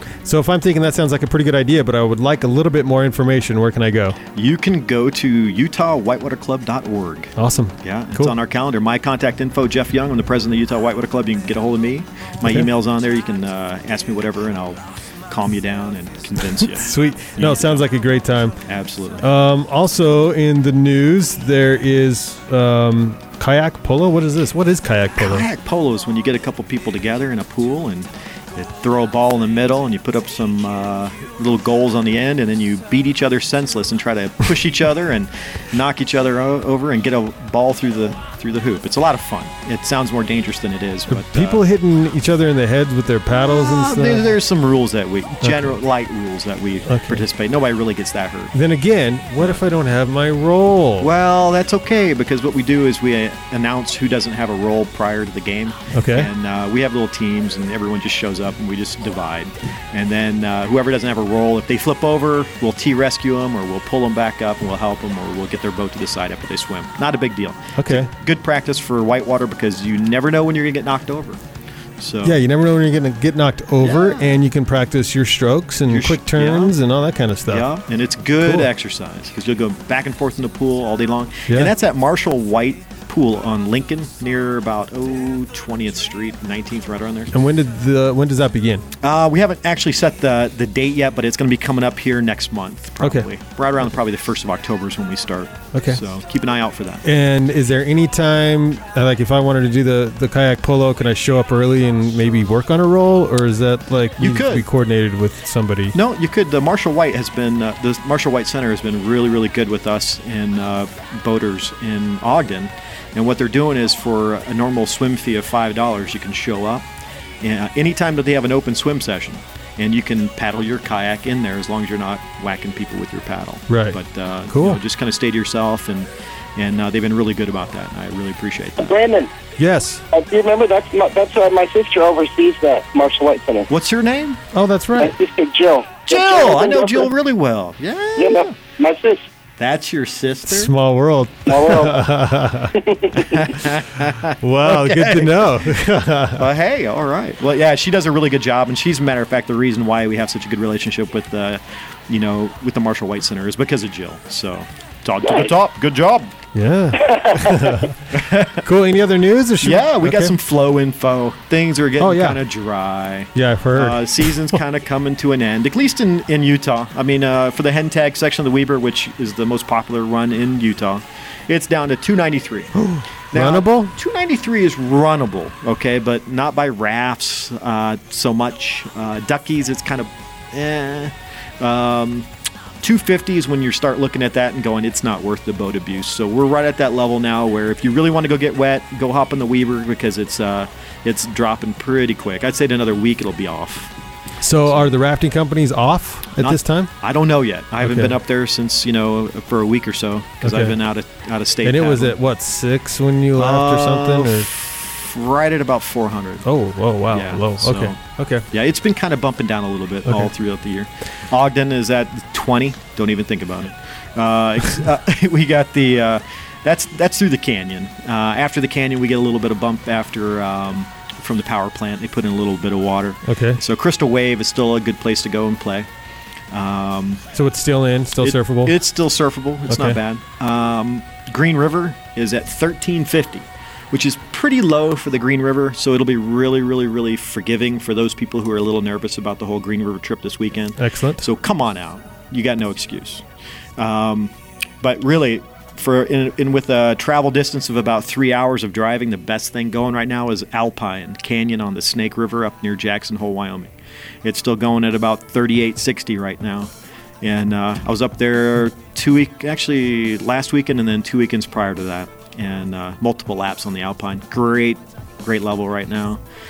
So if I'm thinking that sounds like a pretty good idea, but I would like a little bit more information, where can I go? You can go to utahwhitewaterclub.org. Awesome. Yeah, cool. it's on our calendar. My contact info, Jeff Young. I'm the president of the Utah Whitewater Club. You can get a hold of me. My Okay. email's on there. You can uh, ask me whatever, and I'll calm you down and convince you. Sweet. No, sounds like a great time. Absolutely. Um, also in the news, there is um, kayak polo. What is this? What is kayak polo? Kayak polo is when you get a couple people together in a pool and they throw a ball in the middle and you put up some uh, little goals on the end and then you beat each other senseless and try to push each other and knock each other o- over and get a ball through the through the hoop. It's a lot of fun. It sounds more dangerous than it is, but uh, People hitting each other in the heads with their paddles and uh, stuff. there, there's some rules that we general light rules that we participate. Nobody really gets that hurt. then again, what if I don't have my roll? Well, that's okay because what we do is we uh, announce who doesn't have a role prior to the game. Okay. And uh, we have little teams, and everyone just shows up, and we just divide. And then uh, whoever doesn't have a role, if they flip over, we'll T rescue them, or we'll pull them back up, and we'll help them, or we'll get their boat to the side after they swim. Not a big deal. Okay. Good practice for whitewater because you never know when you're gonna get knocked over. So Yeah, you never know when you're going to get knocked over, and you can practice your strokes and Your sh- quick turns and all that kind of stuff. Yeah, and it's good Cool. exercise because you'll go back and forth in the pool all day long. Yeah. And that's at Marshall White Pool on Lincoln near about oh, 20th Street, 19th, right around there. And when did the when does that begin? Uh, we haven't actually set the, the date yet, but it's going to be coming up here next month, Okay. probably. Right around probably the 1st of October is when we start. Okay. So keep an eye out for that. And is there any time uh, like if I wanted to do the the kayak polo, can I show up early and maybe work on a roll, or is that like You needs to could. be coordinated with somebody? No, you could. The Marshall White has been uh, the Marshall White Center has been really, really good with us and uh, boaters in Ogden. And what they're doing is for a normal swim fee of five dollars, you can show up uh, anytime that they have an open swim session, and you can paddle your kayak in there as long as you're not whacking people with your paddle. Right. But uh, you Cool. know, just kind of stay to yourself and. And uh, they've been really good about that. and I really appreciate that. Brandon, Yes. uh, do you remember that's my, that's uh, my sister oversees that Marshall White Center. What's your name? Oh, that's My right. sister Jill. Jill. I know Jill really well. Yeah, Yeah. no, my sis. That's your sister. Small world. My world. Wow, good to know. Uh, hey, all right. Well, yeah, she does a really good job, and she's a matter of fact the reason why we have such a good relationship with the, you know, with the Marshall White Center is because of Jill. So, top to the top. Good job. yeah. cool. Any other news? Or should Yeah, we got okay. some flow info. Things are getting Oh, yeah. kind of dry. Yeah, I've heard. Uh, season's kind of coming to an end, at least in, in Utah. I mean, uh, for the hen tag section of the Weber, which is the most popular run in Utah, it's down to 293. Runnable? 293 is runnable, okay, but not by rafts uh, so much. Uh, duckies, it's kind of eh. Um, 250 is when you start looking at that and going, it's not worth the boat abuse. So we're right at that level now where if you really want to go get wet, go hop in the Weaver because it's uh, it's dropping pretty quick. I'd say in another week it'll be off. so are the rafting companies off at Not- this time? I don't know yet. I haven't Okay. been up there since you know for a week or so because I've Okay. been out of out of state. And it was paddling. at what six when you left or something? Or? right at about 400. Oh, whoa, wow, Yeah, low. so- okay, okay. Yeah, it's been kind of bumping down a little bit all Okay. throughout the year. Ogden is at 20. Don't even think about it. Uh, ex- uh, we got the uh, that's that's through the canyon. Uh, after the canyon, we get a little bit of bump after um, from the power plant. They put in a little bit of water. Okay. So Crystal Wave is still a good place to go and play. So it's still in, still It- surfable. It's still surfable. It's not Okay. bad. Um, Green River is at 1350, which is pretty low for the Green River. So it'll be really, really, really forgiving for those people who are a little nervous about the whole Green River trip this weekend. Excellent. So come on out. You got no excuse. Um, but really, for in, in with a travel distance of about three hours of driving, the best thing going right now is Alpine Canyon on the Snake River up near Jackson Hole, Wyoming. It's still going at about 3860 right now. And uh, I was up there two week, actually last weekend, and then two weekends prior to that, and uh, multiple laps on the Alpine. Great, great level right now.